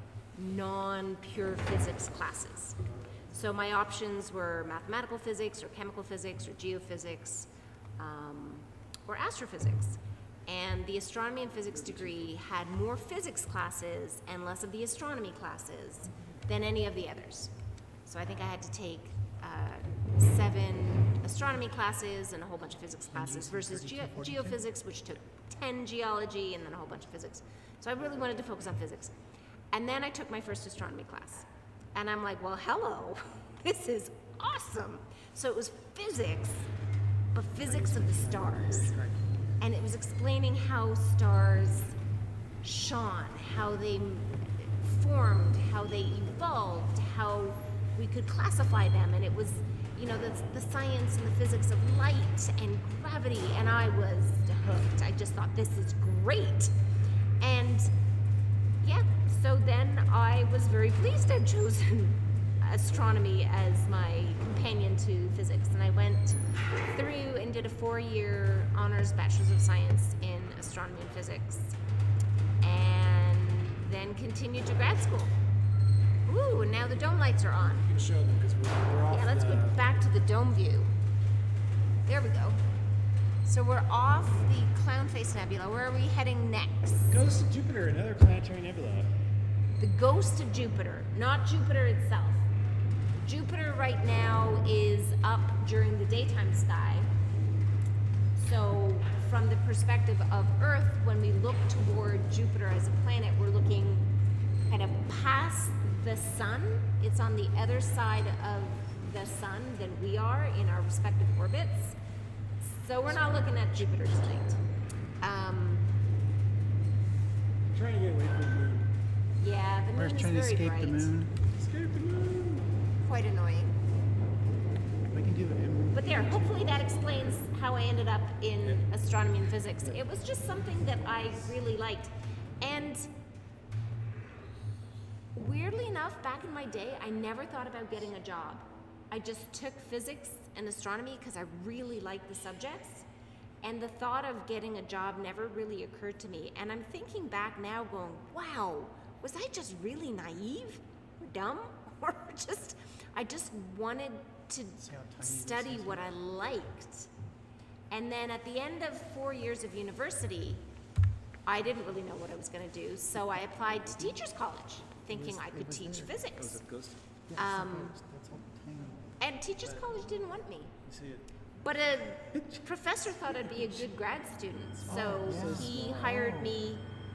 non-pure physics classes. So my options were mathematical physics or chemical physics or geophysics um, or astrophysics. And the astronomy and physics degree had more physics classes and less of the astronomy classes than any of the others. So I think I had to take uh, seven astronomy classes and a whole bunch of physics classes versus geo- geophysics, which took 10 geology and then a whole bunch of physics. So I really wanted to focus on physics. And then I took my first astronomy class. And I'm like, well, hello, this is awesome. So it was physics, but physics of the stars. And it was explaining how stars shone, how they formed, how they evolved, how we could classify them. And it was, you know, the, the science and the physics of light and gravity. And I was hooked. I just thought, this is great. And yeah, so then I was very pleased I'd chosen astronomy as my companion to physics. And I went through and did a four year honors Bachelor's of Science in astronomy and physics. And then continued to grad school. Ooh, and now the dome lights are on. You can show them because we're, we're off Yeah, let's the, go back to the dome view. There we go. So we're off the Clown Face Nebula. Where are we heading next? Ghost of Jupiter, another planetary nebula. The ghost of Jupiter, not Jupiter itself. Jupiter right now is up during the daytime sky. So, from the perspective of Earth, when we look toward Jupiter as a planet, we're looking kind of past the sun. It's on the other side of the sun than we are in our respective orbits. So, we're not looking at Jupiter tonight. Um, trying to get away from the moon. yeah, the We're is trying to escape bright. Escape the moon. Quite annoying. We can do it. But there, hopefully that explains how I ended up in astronomy and physics. It was just something that I really liked. And weirdly enough, back in my day, I never thought about getting a job. I just took physics and astronomy because I really liked the subjects. And the thought of getting a job never really occurred to me. And I'm thinking back now, going, wow, was I just really naive or dumb? Or just, I just wanted to study what I liked. And then at the end of four years of university, I didn't really know what I was going to do. So I applied to Teachers College, thinking I could teach physics. Um, and Teachers College didn't want me. But a professor thought I'd be a good grad student, so he hired me,